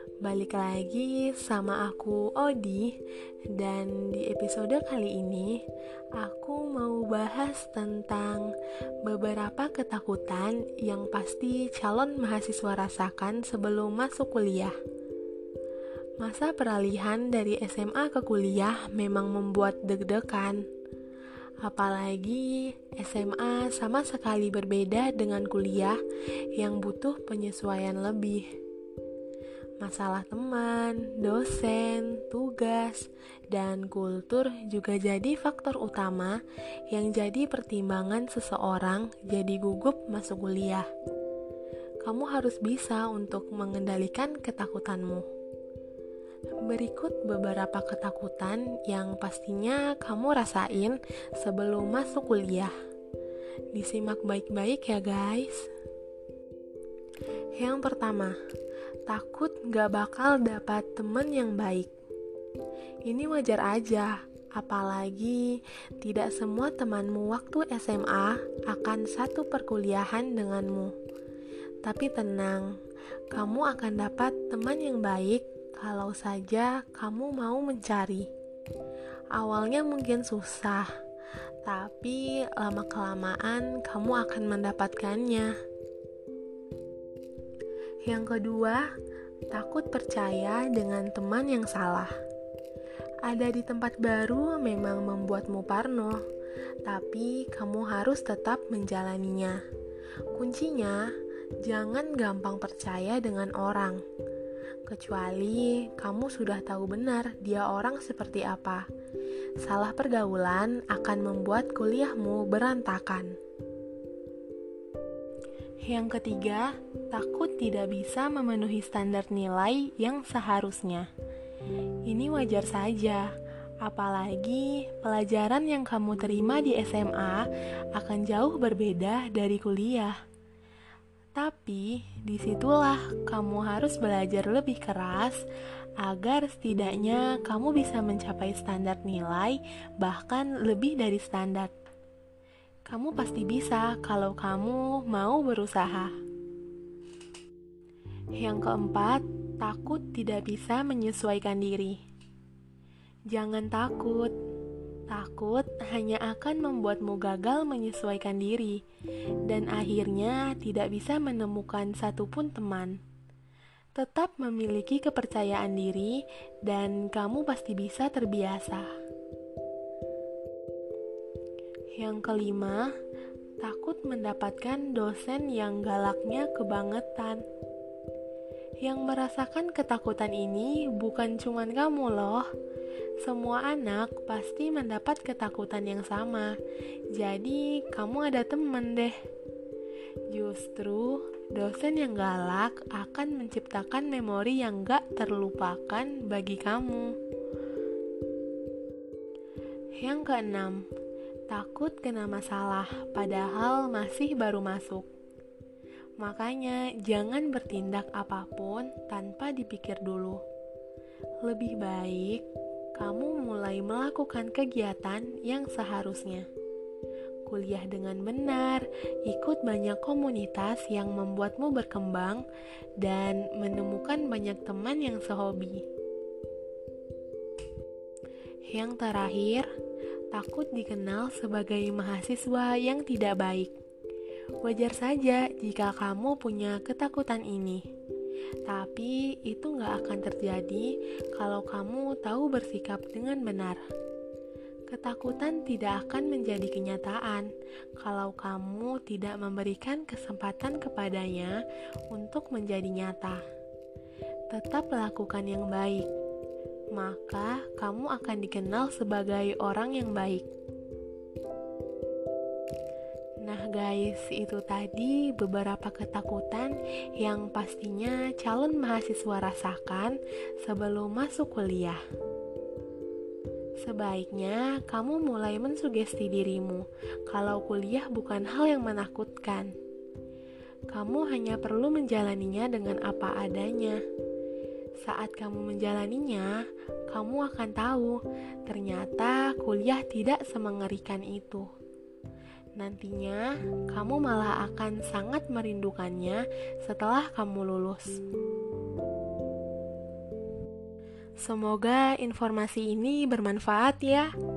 balik lagi sama aku Odi. Dan di episode kali ini aku mau bahas tentang beberapa ketakutan yang pasti calon mahasiswa rasakan sebelum masuk kuliah. Masa peralihan dari SMA ke kuliah memang membuat deg-degan Apalagi SMA sama sekali berbeda dengan kuliah yang butuh penyesuaian lebih. Masalah teman, dosen, tugas, dan kultur juga jadi faktor utama yang jadi pertimbangan seseorang jadi gugup masuk kuliah. Kamu harus bisa untuk mengendalikan ketakutanmu. Berikut beberapa ketakutan yang pastinya kamu rasain sebelum masuk kuliah. Disimak baik-baik ya guys. Yang pertama, takut gak bakal dapat temen yang baik. Ini wajar aja, apalagi tidak semua temanmu waktu SMA akan satu perkuliahan denganmu. Tapi tenang, kamu akan dapat teman yang baik kalau saja kamu mau mencari. Awalnya mungkin susah, tapi lama-kelamaan kamu akan mendapatkannya. Yang kedua, takut percaya dengan teman yang salah. Ada di tempat baru memang membuatmu parno, tapi kamu harus tetap menjalaninya. Kuncinya, jangan gampang percaya dengan orang kecuali kamu sudah tahu benar dia orang seperti apa. Salah pergaulan akan membuat kuliahmu berantakan. Yang ketiga, takut tidak bisa memenuhi standar nilai yang seharusnya. Ini wajar saja, apalagi pelajaran yang kamu terima di SMA akan jauh berbeda dari kuliah. Tapi di situlah kamu harus belajar lebih keras agar setidaknya kamu bisa mencapai standar nilai, bahkan lebih dari standar. Kamu pasti bisa kalau kamu mau berusaha. Yang keempat, takut tidak bisa menyesuaikan diri. Jangan takut, Takut hanya akan membuatmu gagal menyesuaikan diri, dan akhirnya tidak bisa menemukan satupun teman. Tetap memiliki kepercayaan diri, dan kamu pasti bisa terbiasa. Yang kelima, takut mendapatkan dosen yang galaknya kebangetan. Yang merasakan ketakutan ini bukan cuma kamu, loh semua anak pasti mendapat ketakutan yang sama. Jadi, kamu ada temen deh. Justru, dosen yang galak akan menciptakan memori yang gak terlupakan bagi kamu. Yang keenam, takut kena masalah padahal masih baru masuk. Makanya, jangan bertindak apa pun tanpa dipikir dulu. Lebih baik kamu mulai melakukan kegiatan yang seharusnya. Kuliah dengan benar, ikut banyak komunitas yang membuatmu berkembang, dan menemukan banyak teman yang sehobi. Yang terakhir, takut dikenal sebagai mahasiswa yang tidak baik. Wajar saja jika kamu punya ketakutan ini tapi itu gak akan terjadi kalau kamu tahu bersikap dengan benar. Ketakutan tidak akan menjadi kenyataan kalau kamu tidak memberikan kesempatan kepadanya untuk menjadi nyata. Tetap lakukan yang baik, maka kamu akan dikenal sebagai orang yang baik. Guys, itu tadi beberapa ketakutan yang pastinya calon mahasiswa rasakan sebelum masuk kuliah. Sebaiknya kamu mulai mensugesti dirimu kalau kuliah bukan hal yang menakutkan. Kamu hanya perlu menjalaninya dengan apa adanya. Saat kamu menjalaninya, kamu akan tahu ternyata kuliah tidak semengerikan itu. Nantinya, kamu malah akan sangat merindukannya setelah kamu lulus. Semoga informasi ini bermanfaat ya,